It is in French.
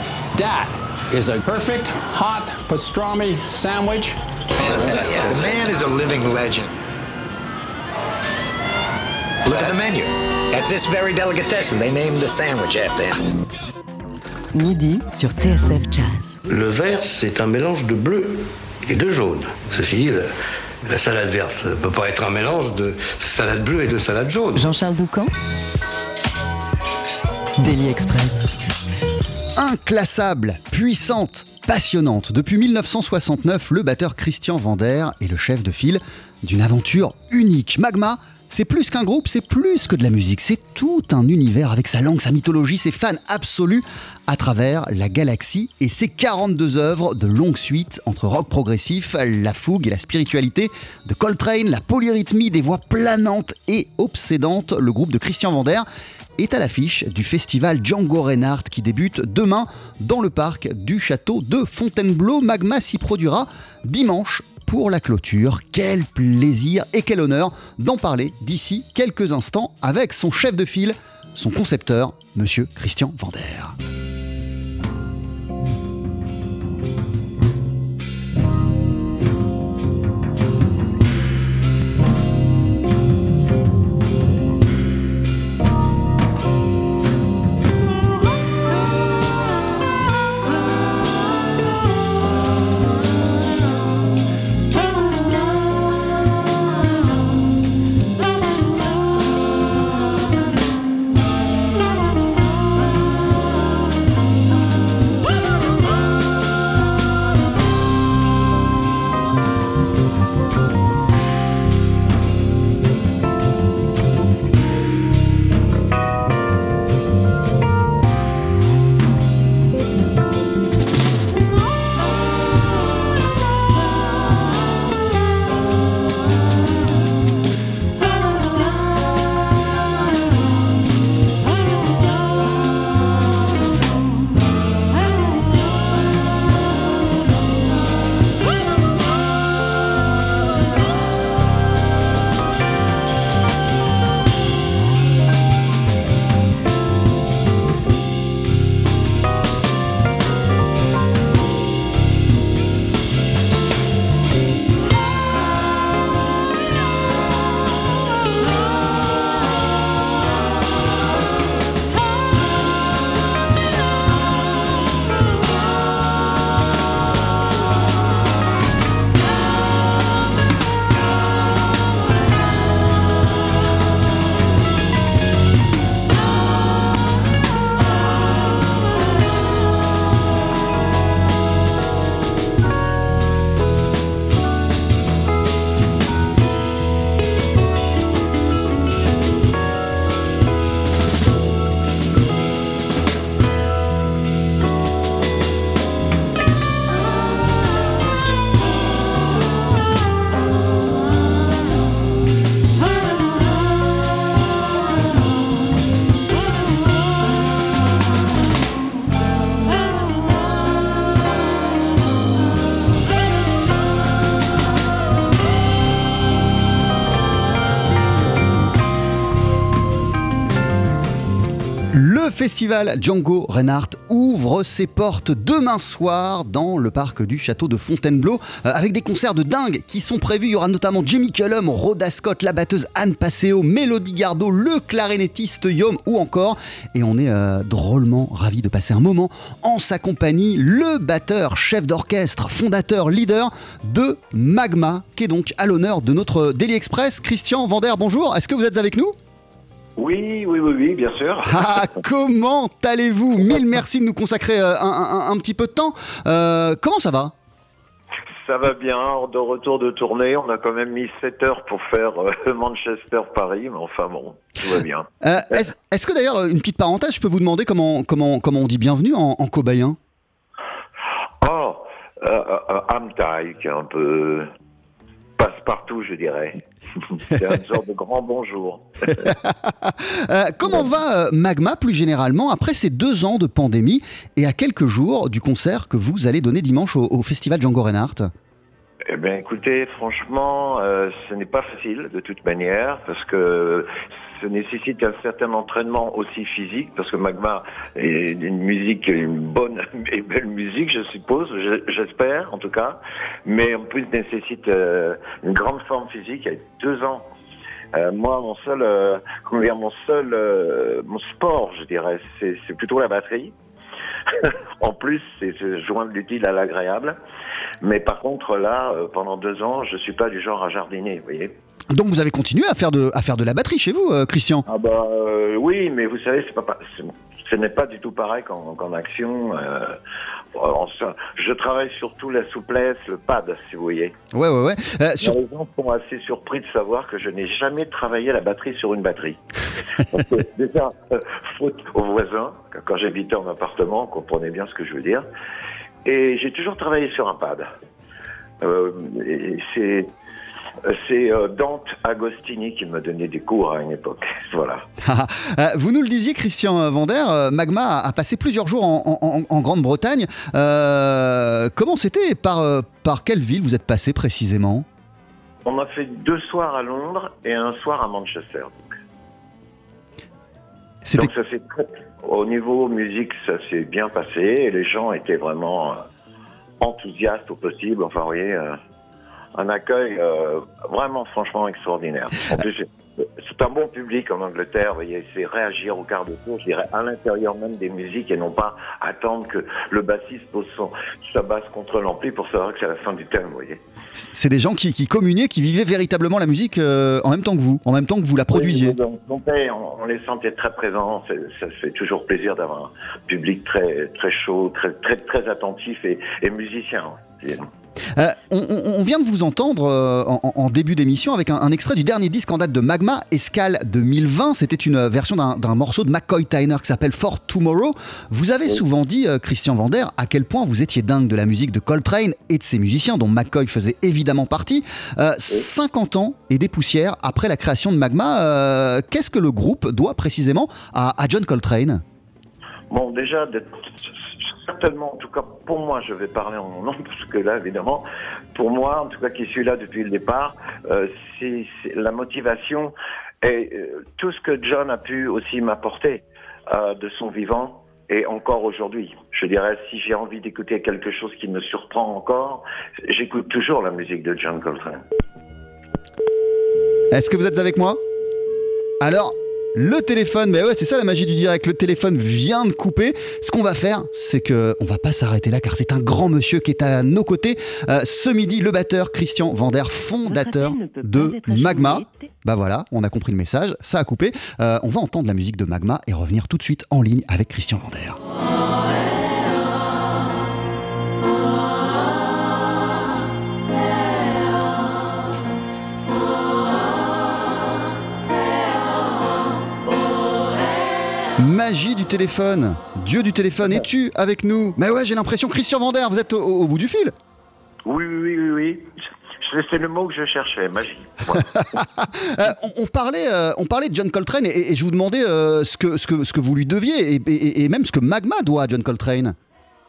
That is a perfect hot pastrami sandwich. Fantastic. The man is a living legend. Look at the menu. At this very delicatessen, they named the sandwich after him. Midi sur TSF Jazz. Le vert, c'est un mélange de bleu et de jaune. Ceci dit, la, la salade verte ne peut pas être un mélange de salade bleue et de salade jaune. Jean-Charles Doucan Daily Express. Inclassable, puissante, passionnante. Depuis 1969, le batteur Christian Vander est le chef de file d'une aventure unique. Magma, c'est plus qu'un groupe, c'est plus que de la musique, c'est tout un univers avec sa langue, sa mythologie, ses fans absolus à travers la galaxie et ses 42 œuvres de longue suite entre rock progressif, la fougue et la spiritualité de Coltrane, la polyrythmie des voix planantes et obsédantes. Le groupe de Christian Vander est à l'affiche du festival Django Reinhardt qui débute demain dans le parc du château de Fontainebleau. Magma s'y produira dimanche pour la clôture. Quel plaisir et quel honneur d'en parler d'ici quelques instants avec son chef de file, son concepteur, monsieur Christian Vander. Festival Django Reinhardt ouvre ses portes demain soir dans le parc du château de Fontainebleau euh, avec des concerts de dingue qui sont prévus. Il y aura notamment Jimmy Cullum, Rhoda Scott, la batteuse Anne Passeo, Mélodie Gardot, le clarinettiste Yom ou encore, et on est euh, drôlement ravis de passer un moment en sa compagnie, le batteur, chef d'orchestre, fondateur, leader de Magma, qui est donc à l'honneur de notre Daily Express. Christian Vander, bonjour, est-ce que vous êtes avec nous? Oui, oui, oui, oui, bien sûr. Ah, comment allez-vous? Mille merci de nous consacrer euh, un, un- un petit peu de temps. Euh, comment ça va? Ça va bien, de retour de tournée. On a quand même mis 7 heures pour faire euh, Manchester-Paris, mais enfin bon, tout va bien. Euh, Est-ce que d'ailleurs, une petite parenthèse, je peux vous demander comment, comment, comment on dit bienvenue en, en cobayen? Oh, Amtai, qui est un peu passe-partout, je dirais. C'est une sorte de grand bonjour. Euh, Comment va euh, Magma plus généralement après ces deux ans de pandémie et à quelques jours du concert que vous allez donner dimanche au, au festival Django Reinhardt? Eh bien, écoutez, franchement, euh, ce n'est pas facile de toute manière parce que ça nécessite un certain entraînement aussi physique, parce que Magma est une musique, une bonne et belle musique, je suppose, je- j'espère en tout cas, mais en plus nécessite euh, une grande forme physique. Deux ans, euh, moi, mon seul, euh, comment dire, mon seul, euh, mon sport, je dirais, c'est plutôt la batterie. en plus, c'est joindre l'utile à l'agréable. Mais par contre, là, euh, pendant deux ans, je suis pas du genre à jardiner, vous voyez. Donc vous avez continué à faire de, à faire de la batterie chez vous, euh, Christian Ah bah euh, oui, mais vous savez, c'est pas, ce n'est pas du tout pareil qu'en action. euh, en- je travaille surtout la souplesse, le pad, si vous voyez. Ouais, ouais, ouais. Euh, sur- Les gens sont assez surpris de savoir que je n'ai jamais travaillé la batterie sur une batterie. Parce que déjà, euh, faute aux voisins, quand- j'habitais en appartement, comprenez bien ce que je veux dire. Et j'ai toujours travaillé sur un pad. Euh, c'est c'est euh, Dante Agostini qui m'a donné des cours à une époque. Voilà. Euh, vous nous le disiez, Christian Vander, euh, Magma a, passé plusieurs jours en, en- en- en Grande-Bretagne. Euh, comment c'était? Par, par quelle ville vous êtes passé précisément? On a fait deux soirs à Londres et un soir à Manchester. Donc ça s'est. Au niveau musique, ça s'est bien passé et les gens étaient vraiment enthousiastes au possible. Enfin, vous voyez, un accueil euh, vraiment franchement extraordinaire. En plus, c'est- un bon public en Angleterre. Vous voyez, c'est réagir au quart de tour, je dirais, à l'intérieur même des musiques et non pas attendre que le bassiste pose son, sa basse contre l'ampli pour savoir que c'est la fin du thème. Vous voyez. c'est des gens qui, qui communiaient, qui vivaient véritablement la musique euh, en même temps que vous, en même temps que vous la produisiez. Oui, donc, donc, ouais, on, on les sentait très présents. Ça fait toujours plaisir d'avoir un public très très chaud, très très très attentif et, et musicien. disons. Euh, on, vient de vous entendre euh, en, début d'émission avec un, extrait du dernier disque en date de Magma, Escale 2020. C'était une version d'un morceau de McCoy Tyner qui s'appelle For Tomorrow. Vous avez souvent dit, euh, Christian Vander, à quel point vous étiez dingue de la musique de Coltrane et de ses musiciens, dont McCoy faisait évidemment partie. Euh, 50 ans et des poussières après la création de Magma, qu'est-ce que le groupe doit précisément à, John Coltrane? Bon, déjà, certainement, en tout cas pour moi, je vais parler en mon nom, parce que là, évidemment, pour moi, en tout cas qui suis là depuis le départ, euh, c'est la motivation et euh, tout ce que John a pu aussi m'apporter euh, de son vivant. Et encore aujourd'hui, je dirais, si j'ai envie d'écouter quelque chose qui me surprend encore, j'écoute toujours la musique de John Coltrane. Est-ce que vous êtes avec moi? Alors, le téléphone, mais ouais, c'est ça la magie du direct. Le téléphone vient de couper. Ce qu'on va faire, c'est que on va pas s'arrêter là, car c'est un grand monsieur qui est à nos côtés. Euh, ce midi, le batteur Christian Vander, fondateur de Magma. Bah voilà, on a compris le message, ça a coupé. Euh, on va entendre la musique de Magma et revenir tout de suite en ligne avec Christian Vander. Magie du téléphone, Dieu du téléphone, es-tu avec nous? Mais ouais, j'ai l'impression, Christian Vander, vous êtes au, au bout du fil. Oui, oui, oui, oui. C'est le mot que je cherchais, magie. Euh, on, on parlait, euh, on parlait de John Coltrane et, et je vous demandais euh, ce, que, ce, que, ce que vous lui deviez et, et- et même ce que Magma doit à John Coltrane.